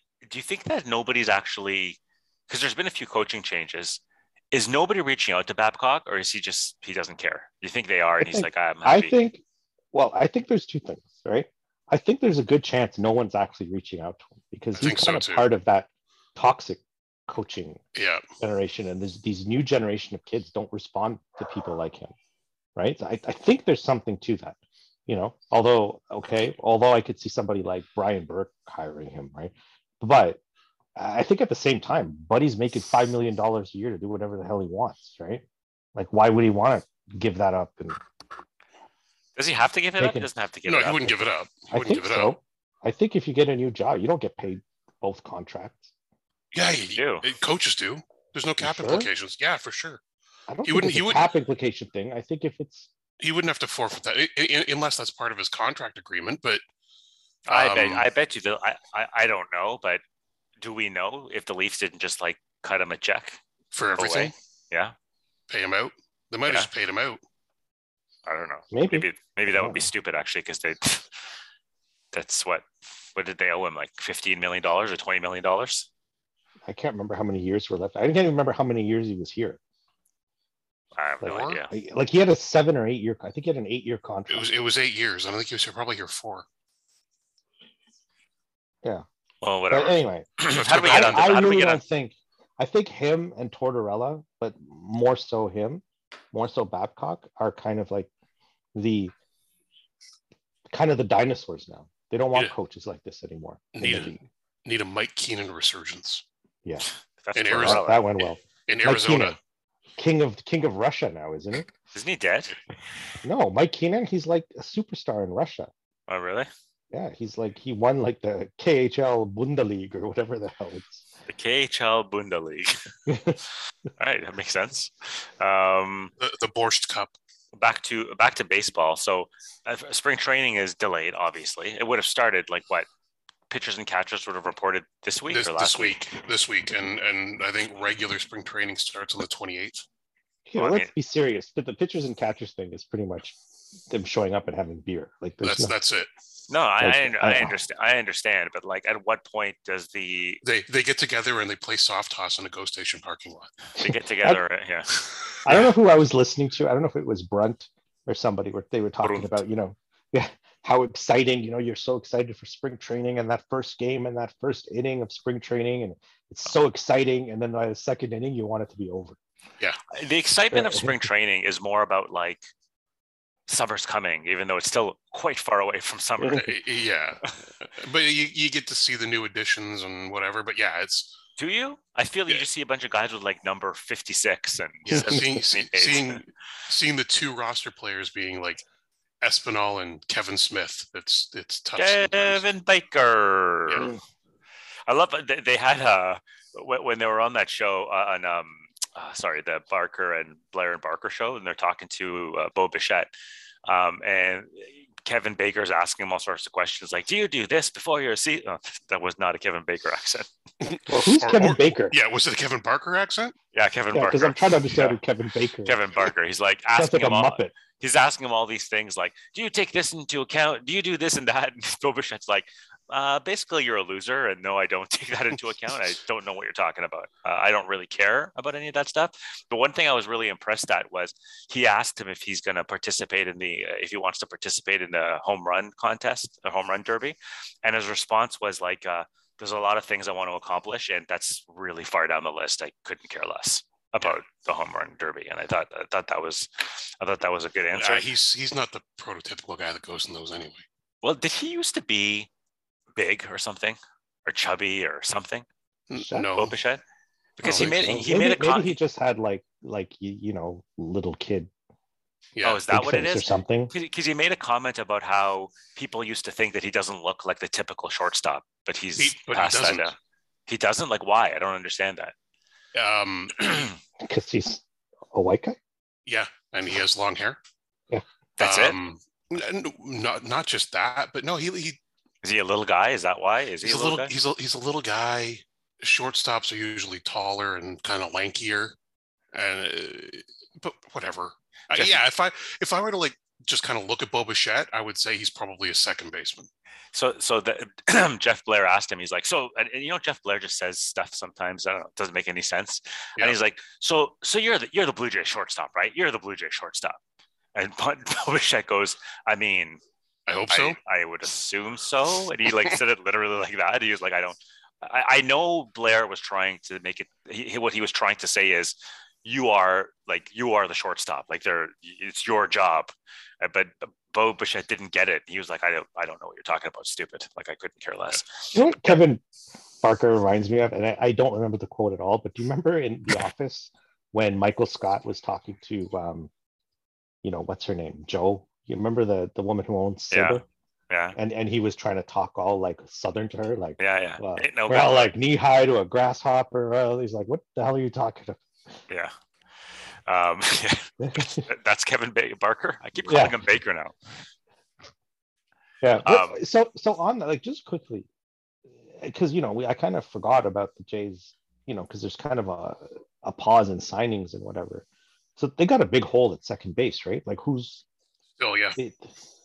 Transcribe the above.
Do you think that nobody's actually? Because there's been a few coaching changes. Is nobody reaching out to Babcock, or is he just he doesn't care? You think they are, and I he's like, think- I'm I happy. think, well, I think there's two things, right? I think there's a good chance no one's actually reaching out to him because I he's think so kind of too. part of that toxic coaching Yeah, generation, and there's these new generation of kids don't respond to people like him, right? So I, I think there's something to that, you know. Although, okay, although I could see somebody like Brian Burke hiring him, right? But I think at the same time, Buddy's making five million dollars a year to do whatever the hell he wants, right? Like, why would he want to give that up and Does he have to give it up? He Taken. doesn't have to give no, it he up. wouldn't give it up. He I wouldn't think give it up. so. I think if you get a new job, you don't get paid both contracts. Yeah, he, do. eh, coaches do. There's no You cap sure? implications. Yeah, for sure. I don't You think wouldn't- it's you a wouldn't- cap implication thing. I think if it's He wouldn't have to forfeit that i- i- i- unless that's part of his contract agreement. But I bet Um, I bet you that I, I I don't know, but do we know if the Leafs didn't just like cut him a check? for everything. Away? Yeah, Pay him out. They might Yeah. have just paid him out. I don't know. Maybe. Maybe maybe that would be Yeah. stupid actually because they that's what what did they owe him like fifteen million dollars or twenty million dollars? I can't remember how many years were left. I can't even remember how many years he was here. I have no Four? idea. Like, like he had a seven or eight year. I think he had an eight year It contract. was it was eight years. and I think he was here probably here four. Well, but whatever. anyway, how do we I, get on? I How do really we get don't on? think. I think him and Tortorella, but more so him, more so Babcock, are kind of like the kind of the dinosaurs now. They don't want Yeah. coaches like this anymore. in the Need a, league. need a Mike Keenan resurgence Yeah, That's in Tortorella. Wow, Arizona. that went well. in Mike Arizona. King of King of Russia now, isn't he? Isn't he dead? No, Mike Keenan, he's like a superstar in Russia. Oh, really? Yeah, he's like he won like the KHL Bunda League or whatever the hell it's. The KHL Bunda League. All right, that makes sense. Um, The, the Borscht Cup. back to back to baseball. So uh, spring training is delayed. Obviously, it would have started like what pitchers and catchers would have reported this week this, or last this week. This week, and and I think regular spring training starts on the twenty eighth. Yeah, Well, I let's mean- be serious. But the pitchers and catchers thing is pretty much them showing up and having beer. Like there's That's no, that's it. No, I, Like, I, un- I I- understand. I understand, but like, at what point does the They they get together and they play soft toss in a go station parking lot. they get together? uh, yeah, I don't know who I was listening to. I don't know if it was Brunt or somebody where they were talking Brunt. about, you know, yeah, how exciting, you know, you're so excited for spring training and that first game and that first inning of spring training and it's so exciting. And then by the second inning, you want it to be over. the excitement of Yeah. spring training is more about like summer's coming, even though it's still quite far away from summer. Uh, yeah, but you, you get to see the new additions and whatever. But yeah, it's Do you? I feel you Yeah. just see a bunch of guys with like number fifty six and yeah, seeing 78. see- seeing seeing the two roster players being like Espinal and Kevin Smith. It's it's tough. sometimes. Kevin Baker. Yeah. I love they, they had uh when, when they were on that show uh, on um uh, sorry the Barker and Blair and Barker show and they're talking to uh, Bo Bichette um, and Kevin Baker's asking him all sorts of questions like do you do this before your season? Oh, that was not a Kevin Baker accent. Well, who's Or- Kevin or- Baker? Yeah, was it a Kevin Barker accent? Yeah, Kevin Yeah, Barker. because I'm trying to understand Yeah. who Kevin Baker. is. Kevin Barker. He's like Sounds asking like a him all, Muppet. he's asking him all these things like, do you take this into account? Do you do this and that? And Bobichet's like, uh, basically, you're a loser. And no, I don't take that into account. I don't know what you're talking about. Uh, I don't really care about any of that stuff. But one thing I was really impressed at was he asked him if he's going to participate in the, uh, if he wants to participate in the home run contest, the home run derby. And his response was like, uh, there's a lot of things I want to accomplish, and that's really far down the list. I couldn't care less about the home run derby, and I thought I thought that was, I thought that was a good answer. Uh, he's he's not the prototypical guy that goes in those anyway. Well, did he used to be big or something, or chubby or something? N- Shut No, Bob Bichette? Because he Oh, made Well, he Oh. maybe, made a maybe con- he just had like like y- you know little kid yeah, oh is that big what it face or is? something. Because he made a comment about how people used to think that he doesn't look like the typical shortstop, but he's He- but he past that doesn't. now. He doesn't like why? I don't understand that. um, Because he's a white guy. yeah, and he has long hair. That's um, n- n- Not not just that, but no, he, he it. Is he a little guy? Is that why? Is he he's a little guy? he's a he's a little guy. Shortstops are usually taller and kind of lankier, and uh, but whatever. Uh, Jeff- yeah, if I if I were to like just kind of look at Boba Shett, I would say he's probably a second baseman. So, so the, Jeff Blair asked him. He's like, so, and, and you know, Jeff Blair just says stuff sometimes. I don't know, it doesn't make any sense. Yeah. And he's like, so, so you're the you're the Blue Jay shortstop, right? You're the Blue Jay shortstop. And Bobichet goes, I mean, I hope so. I, I would assume so. And he like said it literally like that. He was like, I don't. I, I know Blair was trying to make it. He, he- what he was trying to say is, you are like you are the shortstop. Like they're it's your job. Uh, But Bo Bichette didn't get it. He was like, I don't, I don't know what you're talking about. Stupid. Like I couldn't care less. You know what Kevin Barker reminds me of, and I, I don't remember the quote at all. But do you remember in The Office when Michael Scott was talking to um, you know, what's her name, Joe? You remember the the woman who owns Yeah. Silver? Yeah, And and he was trying to talk all like Southern to her, like. yeah, yeah. Well, Ain't no we're all like knee high to a grasshopper. Well, he's like, "What the hell are you talking yeah. Um, about?" that's Kevin ba- Barker. I keep calling Yeah. him Baker now. Yeah. Um, so so on that, like just quickly, because you know we I kind of forgot about the Jays, you know, because there's kind of a a pause in signings and whatever. So they got a big hole at second base, right? Like who's Still, yeah, they,